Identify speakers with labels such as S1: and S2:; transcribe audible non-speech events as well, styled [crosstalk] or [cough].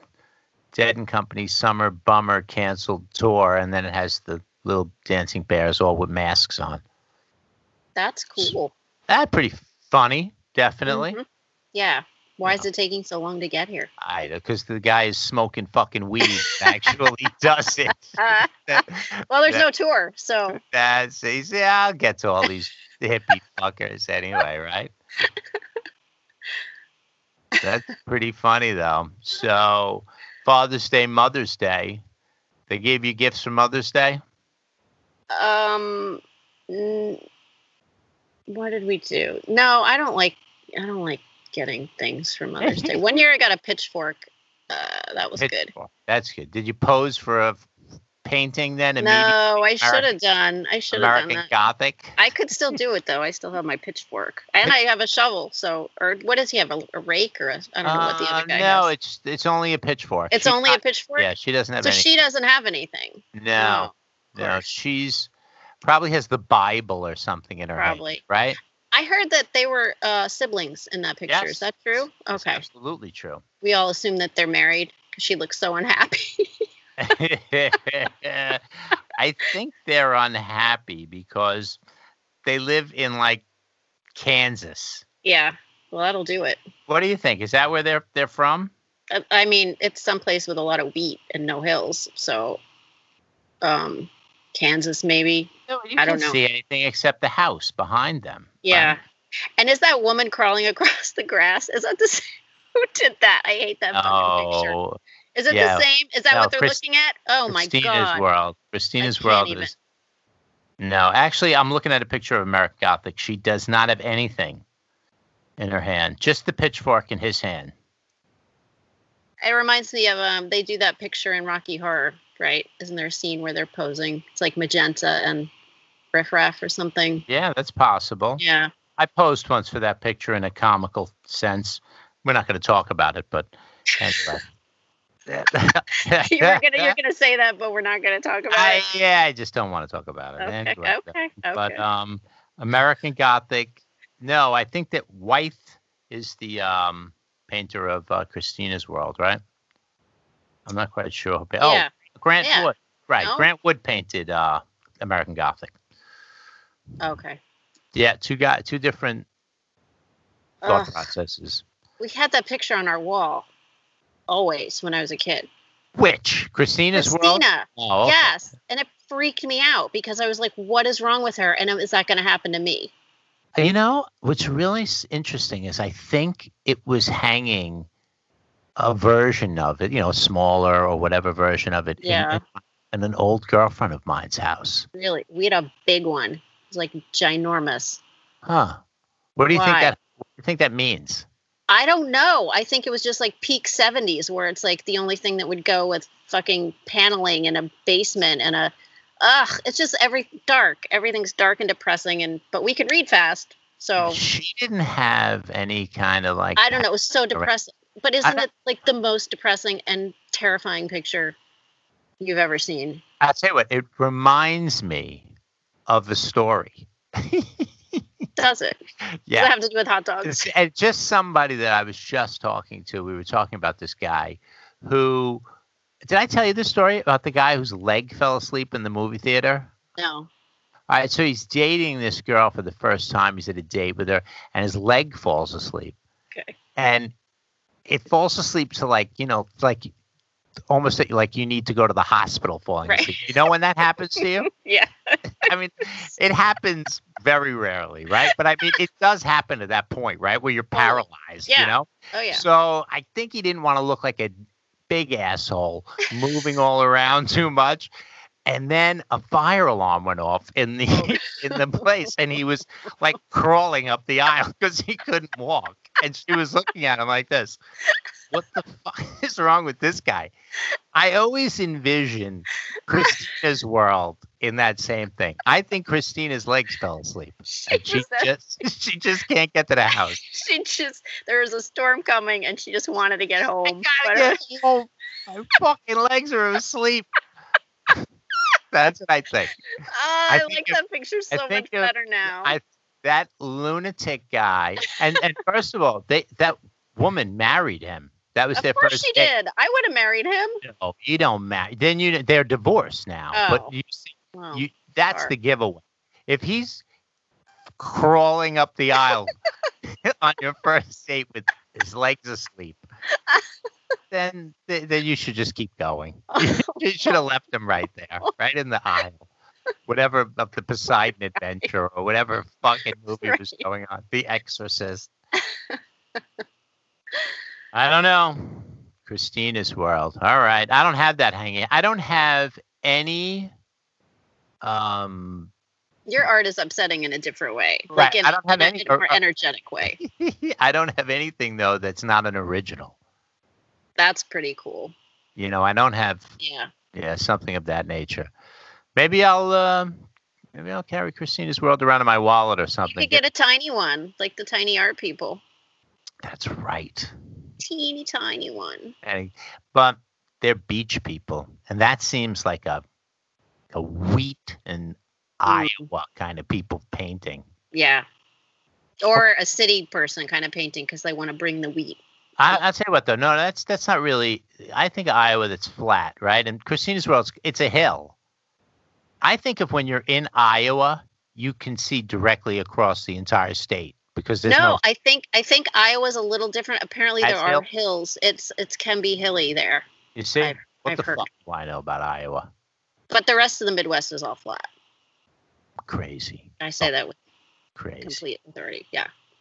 S1: Dead and Company Summer Bummer Canceled Tour. And then it has the little dancing bears all with masks on.
S2: that's cool.
S1: That's pretty funny, definitely.
S2: Mhm. Yeah. Why is it taking so long to get here? [laughs]
S1: I because the guy is smoking fucking weed. and Actually, [laughs] does it?
S2: Uh, well, there's
S1: that-
S2: no tour, so
S1: That's easy. Yeah, I'll get to all these hippie fuckers anyway, right? That's pretty funny though. So, Father's Day, Mother's Day, they gave you gifts for Mother's Day.
S2: um, n- what did we do? No, I don't like I don't like getting things for
S1: [laughs]
S2: Mother's Day. One year I got a pitchfork. Uh, that was good.
S1: Pitchfork. That's good. Did you pose for a painting then? Immediate
S2: No, I should
S1: American-
S2: have done. I should have done
S1: American
S2: that.
S1: Gothic.
S2: I could still do it though. I still have my pitchfork, and I have a shovel. So, or what does he have? A, a rake or a? I don't know what the
S1: Uh,
S2: other guy
S1: no,
S2: has.
S1: it's it's only a pitchfork.
S2: It's
S1: She's
S2: only
S1: not-
S2: a pitchfork.
S1: Yeah, she doesn't have
S2: so
S1: any.
S2: she doesn't have anything.
S1: no.
S2: of
S1: No,
S2: course.
S1: she's probably has the Bible or something in her hand,
S2: Probably.
S1: right?
S2: I heard that they were uh, siblings in that picture.
S1: Yes.
S2: Is that true?
S1: That's
S2: Okay.
S1: absolutely true. [laughs]
S2: We all assume that they're married because she looks so [laughs] unhappy.
S1: I think they're unhappy because they live in like Kansas.
S2: yeah. Well, that'll do it.
S1: What do you think? Is that where they're they're from?
S2: I, I mean, it's someplace with a lot of wheat and no hills. So, um, Kansas, maybe.
S1: No, you
S2: I don't
S1: can
S2: know.
S1: see anything except the house behind them.
S2: Yeah.
S1: right?
S2: And is that woman crawling [laughs] across the grass? Is that the [laughs] same? Who did that? I hate that fucking picture.
S1: Oh,
S2: Is it
S1: yeah.
S2: the same? Is that
S1: No,
S2: what they're
S1: Chris-
S2: looking at? Oh my
S1: Christina's
S2: god.
S1: world. Christina's
S2: can't
S1: world
S2: even.
S1: is. No, actually, I'm looking at a picture of American Gothic. She does not have anything in her hand, just the pitchfork in his hand.
S2: It reminds me of um, they do that picture in Rocky Horror, right? Isn't there a scene where they're posing? It's like magenta and riffraff or something.
S1: Yeah, that's possible.
S2: Yeah. [laughs]
S1: I posed once for that picture in a comical sense. We're not going to talk about it, but
S2: [laughs]
S1: anyway. [laughs]
S2: you were gonna you're gonna say that, but we're not gonna talk about
S1: I,
S2: it.
S1: yeah, I just don't want to talk about it.
S2: Okay,
S1: Anyway,
S2: okay, okay.
S1: but um american gothic no i think that wythe is the um painter of uh, christina's world right i'm not quite sure but, oh
S2: yeah.
S1: grant
S2: yeah.
S1: wood right
S2: No?
S1: grant wood painted uh american gothic
S2: Okay.
S1: yeah two got two different thought
S2: Ugh.
S1: processes
S2: We had that picture on our wall always when I was a kid.
S1: which christina's world
S2: Christina.
S1: oh okay.
S2: Yes. And it freaked me out because I was like, what is wrong with her? And is that going to happen to me?
S1: You know, what's really s- interesting is I think it was hanging a version of it, you know, smaller or whatever version of it in-
S2: Yeah.
S1: in, in an old girlfriend of mine's house.
S2: Really? We had a big one. It was like ginormous.
S1: Huh. What do you think
S2: Why?
S1: that what do you think that means?
S2: I don't know. I think it was just like peak 70s where it's like the only thing that would go with fucking paneling in a basement and a ugh, it's just every dark. Everything's dark and depressing and but we could read fast.
S1: [laughs]
S2: So
S1: She didn't have any kind of like
S2: Oh. I don't know, it was so depressing. But isn't
S1: I-
S2: it like the most depressing and terrifying picture you've ever seen?
S1: I'll tell you what, it reminds me of the story.
S2: Does it? Does
S1: Yeah.
S2: it have to do with hot dogs?
S1: It's- and just somebody that I was just talking to. We were talking about this guy who did I tell you the story about the guy whose leg fell asleep in the movie theater?
S2: No.
S1: All right, so he's dating this girl for the first time. He's at a date with her, and his leg falls asleep.
S2: Okay.
S1: And it falls asleep to like you know like almost that you- like you need to go to the hospital falling
S2: Right.
S1: asleep. You know when that happens to you?
S2: Yeah.
S1: I mean, it happens very rarely, right? But I mean, it does happen at that point, right, where you're
S2: Totally.
S1: paralyzed.
S2: Yeah.
S1: You know.
S2: Oh yeah.
S1: So I think he didn't want to look like a big asshole moving all
S2: [laughs]
S1: around too much. And then a fire alarm went off in the
S2: Oh.
S1: [laughs] in the place, and he was like crawling up the aisle because he couldn't walk. And she was looking at him like this. What the fuck [laughs] is wrong with this guy? I always envision Christina's world in that same thing. I think Christina's legs fell asleep.
S2: [laughs] She
S1: And [laughs] she
S2: was that-
S1: just [laughs] she just can't get to the house.
S2: she just there was a storm coming and she just wanted to get home. But
S1: gotta
S2: [laughs]
S1: get home. Oh, My fucking legs are asleep. [laughs] That's what I think.
S2: oh, I,
S1: think
S2: like
S1: it-
S2: that picture so
S1: think
S2: much
S1: it-
S2: better now.
S1: I- That lunatic guy. And and first of all, they that woman married him. That was
S2: of
S1: their
S2: course
S1: first
S2: she
S1: date.
S2: did. I would have married him.
S1: No, you don't marry. Then you they're divorced now.
S2: Oh.
S1: But you see,
S2: Wow.
S1: you that's
S2: sorry.
S1: the giveaway. If he's crawling up the aisle [laughs] on your first date with his legs
S2: [laughs]
S1: asleep, then th- then you should just keep going. [laughs] you should have left him right
S2: [laughs]
S1: there, right in the aisle. Whatever of the Poseidon Adventure or whatever fucking movie was
S2: Right.
S1: going on, The
S2: [laughs]
S1: Exorcist. I don't know. Christina's world. All right. I don't have that hanging. I don't have any um
S2: [laughs]
S1: [laughs]
S2: Your art is upsetting in a different way.
S1: Right,
S2: Like in,
S1: I don't have
S2: in a-
S1: any-
S2: in a more
S1: or- uh, or-
S2: energetic way.
S1: I don't have anything though that's not an original.
S2: That's pretty cool.
S1: You know, I don't have
S2: Yeah.
S1: yeah something of that nature. Maybe I'll um, maybe I'll carry Christina's world around in my wallet or
S2: You
S1: something.
S2: could get a tiny one, like the tiny art people.
S1: that's right.
S2: Teeny tiny one.
S1: And, but they're beach people, and that seems like a a wheat and
S2: Mm.
S1: Iowa kind of people painting.
S2: Yeah. Or
S1: Oh.
S2: a city person kind of painting because they want to bring the wheat.
S1: I, I'll tell you what though, no, that's that's not really. I think of Iowa that's flat, right? And Christina's world, it's- it's a hill. I think of when you're in Iowa, you can see directly across the entire state because there's
S2: no,
S1: no.
S2: I think I think Iowa's a little different. Apparently,
S1: Ice
S2: there
S1: hill?
S2: are hills. It's it can be hilly there,
S1: you see,
S2: I've-
S1: what
S2: I've
S1: the
S2: heard.
S1: fuck do I know about Iowa?
S2: but the rest of the Midwest is all flat.
S1: Crazy,
S2: I say that with
S1: crazy.
S2: complete authority. Yeah.